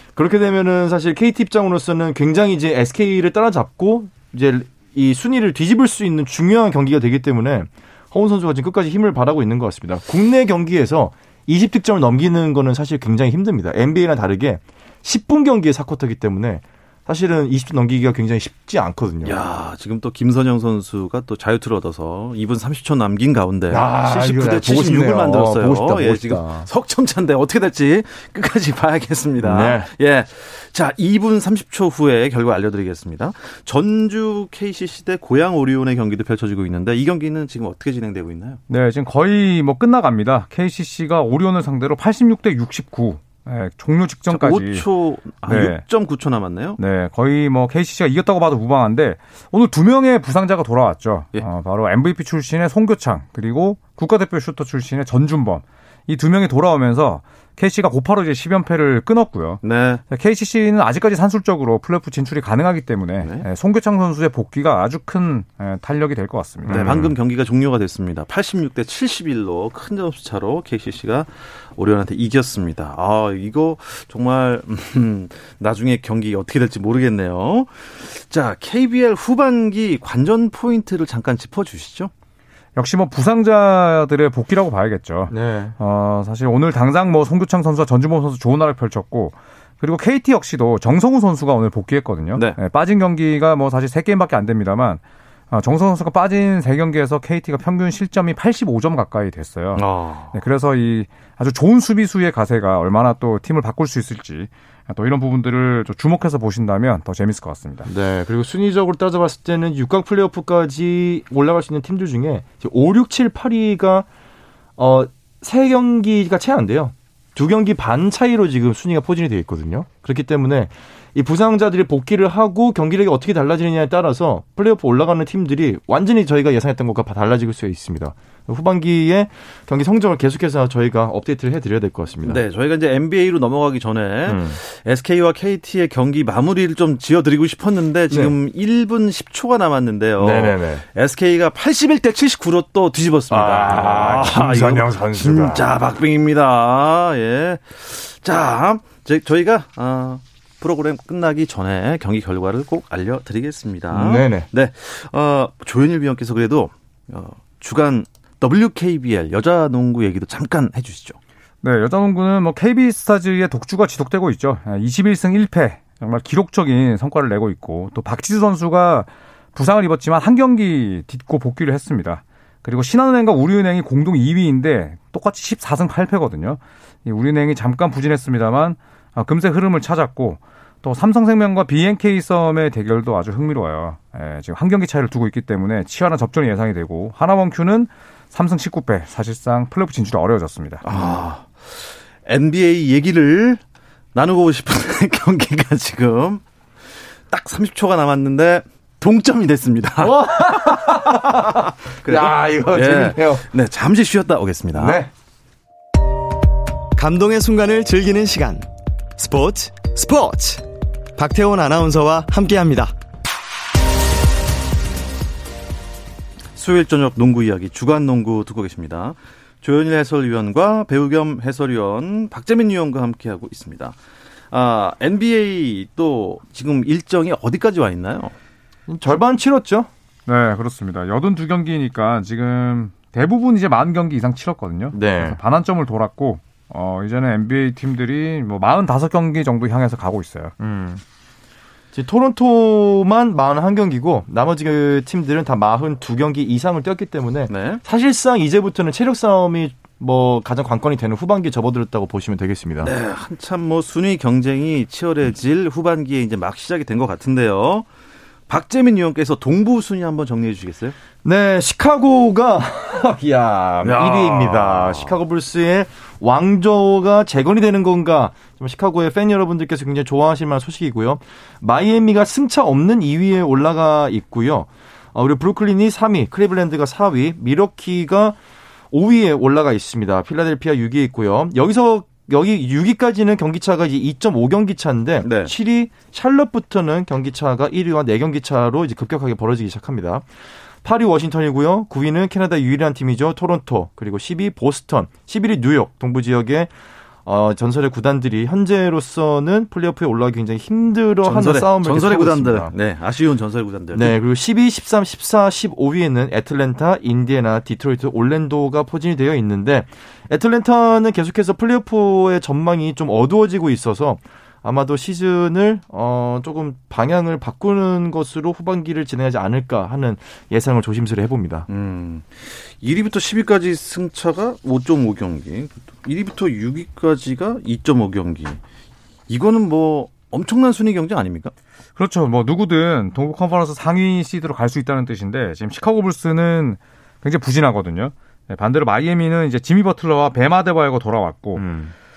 그렇게 되면은 사실 KT 입장으로서는 굉장히 이제 SK를 따라잡고 이제 이 순위를 뒤집을 수 있는 중요한 경기가 되기 때문에 허훈 선수가 지금 끝까지 힘을 발하고 있는 것 같습니다. 국내 경기에서 20득점을 넘기는 거는 사실 굉장히 힘듭니다. NBA랑 다르게 10분 경기의 사쿼터이기 때문에 사실은 20분 넘기기가 굉장히 쉽지 않거든요. 야, 지금 또 김선영 선수가 또 자유투를 얻어서 2분 30초 남긴 가운데 야, 79대 76을 만들었어요. 어, 보고 싶다, 보고 예. 지금 석점 차인데 어떻게 될지 끝까지 봐야겠습니다. 네. 예. 자, 2분 30초 후에 결과 알려드리겠습니다. 전주 KCC 대 고양 오리온의 경기도 펼쳐지고 있는데 이 경기는 지금 어떻게 진행되고 있나요? 네, 지금 거의 뭐 끝나갑니다. KCC가 오리온을 상대로 86대 69. 네, 종료 직전까지 5초, 아, 네. 6.9초 남았네요. 네, 거의 뭐 KCC가 이겼다고 봐도 무방한데 오늘 두 명의 부상자가 돌아왔죠. 예. 어, 바로 MVP 출신의 송교창 그리고 국가대표 슈터 출신의 전준범 이 두 명이 돌아오면서 KC가 곧바로 이제 10연패를 끊었고요. 네. KCC는 아직까지 산술적으로 플레이오프 진출이 가능하기 때문에 네. 예, 송교창 선수의 복귀가 아주 큰 예, 탄력이 될 것 같습니다. 네, 방금 경기가 종료가 됐습니다. 86대 71로 큰 점수 차로 KCC가 오리온한테 이겼습니다. 아, 이거 정말 음, 나중에 경기 어떻게 될지 모르겠네요. 자, KBL 후반기 관전 포인트를 잠깐 짚어 주시죠. 역시 뭐 부상자들의 복귀라고 봐야겠죠. 네. 어, 사실 오늘 당장 뭐 송교창 선수와 전주범 선수 좋은 날을 펼쳤고 그리고 KT 역시도 정성우 선수가 오늘 복귀했거든요. 네. 예, 빠진 경기가 뭐 사실 3게임밖에 안 됩니다만 어, 정성우 선수가 빠진 3경기에서 KT가 평균 실점이 85점 가까이 됐어요. 아. 네, 그래서 이 아주 좋은 수비수의 가세가 얼마나 또 팀을 바꿀 수 있을지 또 이런 부분들을 좀 주목해서 보신다면 더 재밌을 것 같습니다. 네. 그리고 순위적으로 따져봤을 때는 6강 플레이오프까지 올라갈 수 있는 팀들 중에 5, 6, 7, 8위가 어, 3경기가 채 안 돼요. 두 경기 반 차이로 지금 순위가 포진이 되어 있거든요. 그렇기 때문에 이 부상자들이 복귀를 하고 경기력이 어떻게 달라지느냐에 따라서 플레이오프 올라가는 팀들이 완전히 저희가 예상했던 것과 다 달라질 수 있습니다. 후반기에 경기 성적을 계속해서 저희가 업데이트를 해드려야 될 것 같습니다. 네, 저희가 이제 NBA로 넘어가기 전에 음. SK와 KT의 경기 마무리를 좀 지어드리고 싶었는데 지금 1분 10초가 남았는데요. 네. 네네네. SK가 81대 79로 또 뒤집었습니다. 아, 김선영 이거 선수가. 진짜 박빙입니다. 예. 자, 저, 저희가 어, 프로그램 끝나기 전에 경기 결과를 꼭 알려드리겠습니다. 네네. 네. 어, 조현일 위원께서 그래도 어, 주간 WKBL 여자 농구 얘기도 잠깐 해주시죠. 네, 여자 농구는 뭐 KB 스타즈의 독주가 지속되고 있죠. 21승 1패. 정말 기록적인 성과를 내고 있고 또 박지수 선수가 부상을 입었지만 한 경기 딛고 복귀를 했습니다. 그리고 신한은행과 우리은행이 공동 2위인데 똑같이 14승 8패거든요. 우리은행이 잠깐 부진했습니다만 아, 금세 흐름을 찾았고 또 삼성생명과 BNK 썸의 대결도 아주 흥미로워요. 예, 지금 한 경기 차이를 두고 있기 때문에 치열한 접전이 예상이 되고 하나원큐는 3승 19패 사실상 플레이오프 진출이 어려워졌습니다. 아, NBA 얘기를 나누고 싶은 경기가 지금 딱 30초가 남았는데 동점이 됐습니다. 그래도- 야, 이거 예. 재밌네요. 네, 잠시 쉬었다 오겠습니다. 네. 감동의 순간을 즐기는 시간. 스포츠, 스포츠. 박태원 아나운서와 함께합니다. 수요일 저녁 농구 이야기 주간 농구 듣고 계십니다. 조현일 해설위원과 배우 겸 해설위원 박재민 위원과 함께하고 있습니다. 아, NBA 또 지금 일정이 어디까지 와 있나요? 절반 치렀죠? 네, 그렇습니다. 82경기니까 지금 대부분 이제 만 경기 이상 치렀거든요. 네. 그래서 반환점을 돌았고 어, 이제는 NBA 팀들이 뭐 45경기 정도 향해서 가고 있어요. 음. 지금 토론토만 41경기고 나머지 그 팀들은 다 42경기 이상을 뛰었기 때문에 네. 사실상 이제부터는 체력 싸움이 뭐 가장 관건이 되는 후반기에 접어들었다고 보시면 되겠습니다. 네, 한참 뭐 순위 경쟁이 치열해질 후반기에 이제 막 시작이 된 것 같은데요. 박재민 위원께서 동부 순위 한번 정리해 주시겠어요? 네, 시카고가 야, 야. 1위입니다. 시카고 불스의 왕조가 재건이 되는 건가? 좀 시카고의 팬 여러분들께서 굉장히 좋아하실 만한 소식이고요. 마이애미가 승차 없는 2위에 올라가 있고요. 어, 그리고 브루클린이 3위, 크리블랜드가 4위, 미러키가 5위에 올라가 있습니다. 필라델피아 6위에 있고요. 여기서 여기 6위까지는 경기차가 이제 2.5경기 차인데 네. 7위 샬럿부터는 경기차가 1위와 4경기 차로 이제 급격하게 벌어지기 시작합니다. 8위 워싱턴이고요. 9위는 캐나다 유일한 팀이죠. 토론토. 그리고 10위 보스턴. 11위 뉴욕. 동부 지역의 어, 전설의 구단들이 현재로서는 플레이오프에 올라가기 굉장히 힘들어하는 전설의, 싸움을 전설의 구단들. 있습니다. 네, 아쉬운 전설의 구단들. 네, 그리고 12, 13, 14, 15위에는 애틀랜타, 인디애나, 디트로이트, 올랜도가 포진이 되어 있는데 애틀랜타는 계속해서 플레이오프의 전망이 좀 어두워지고 있어서 아마도 시즌을 어 조금 방향을 바꾸는 것으로 후반기를 진행하지 않을까 하는 예상을 조심스레 해봅니다. 음, 1위부터 10위까지 승차가 5.5경기, 1위부터 6위까지가 2.5경기. 이거는 뭐 엄청난 순위 경쟁 아닙니까? 그렇죠. 뭐 누구든 동부 컨퍼런스 상위 시드로 갈 수 있다는 뜻인데 지금 시카고 불스는 굉장히 부진하거든요. 네, 반대로 마이애미는 이제 지미 버틀러와 베마데바이가 돌아왔고 음.